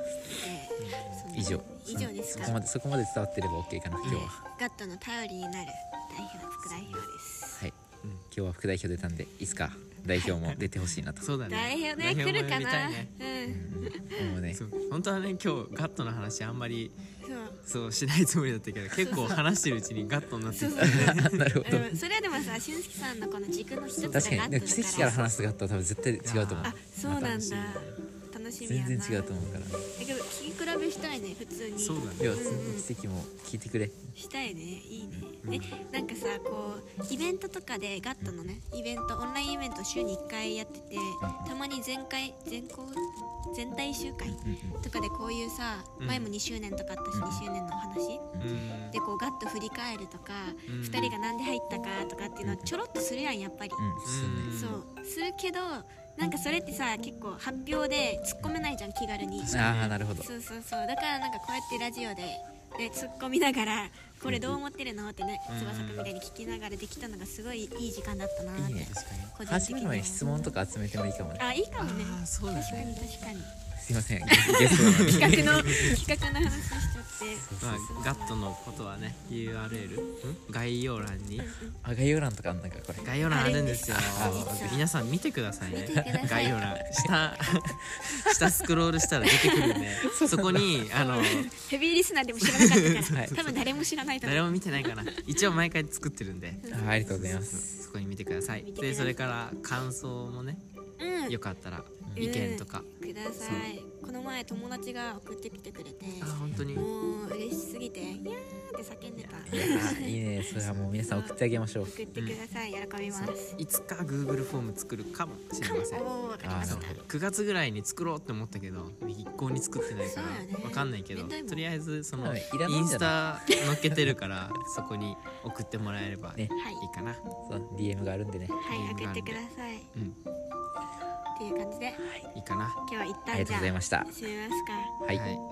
えー以上以上ですそかこまでそこまで伝わってれば OK かな今日は、はガットの頼りになる代表副代表ですい、今日は副代表出たんでいつか代表も出てほしいなとそうだね代表ね来る代表も呼かびなたいねうん思うねそう本当はね今日ガットの話あんまりそうそうしないつもりだった けど結構話してるうちにガットになってそうきそたうそうあなるほどうんそれはでもさ俊介さんのこの軸の一つがガ確かッにト奇跡から話すがあったら多分絶対違うと思うあそうなんだ楽しいね楽しみや全な然違うと思うからいだけど聞き比べしたいね普通にそうだねやその奇跡も聞いてくれしたいねいいねでなんかさこうイベントとかでガットのねイベントオンラインイベント週に1回やっててたまに全会全校全体集会とかでこういうさうん前も2周年とかあったうんし2周年のお話うんでこうガッと振り返るとかうん2人が何で入ったかとかっていうのはちょろっとするやんやっぱりうんそうねんそうするけどなんかそれってさ結構発表で突っ込めないじゃん気軽にああなるほどそうそうそうだからなんかこうやってラジオでで突っ込みながらこれどう思ってるのってねうん翼くんみたいに聞きながらできたのがすごいいい時間だったなっていいね確かに個人始的めにるは前に質問とか集めてもいいかもねあいいかもねああそうだ確かにね確かにすいませんゲゲストなのに 企画の企画の話しちゃってまあガットのことはね URL ん概要欄にあ概要欄とかあんのかこれ概要欄あるんですよあるんですよ皆さん見てくださいね見てください概要欄下 下スクロールしたら出てくる んでそこにあのヘビーリスナーでも知らなかった かはらい多分誰も知らないと思誰うも見てないかな一応毎回作ってるんであありがとうございますそこに見てください見てくだでさそいれから感想もねうんよかったら意見とかくださいこの前友達が送ってきてくれてあ本当にもう嬉しすぎて「いやー」って叫んでたいやーいいねそれはもう皆さん送ってあげましょう送ってください喜びますいつか Google フォーム作るかもしれませんおおわかりましたあーなるほど9月ぐらいに作ろうって思ったけど一向に作ってないかそうだらねわかんないけど面倒いもんとりあえずそのはいいらなイいんンじゃスなタ載っけてるからそこに送ってもらえればいねいはいかなそう DM があるんでねはい、送ってください。っうんていう感じで、いいかな今日は一あ旦りがじとゃうあ、ございました締めますか。はい、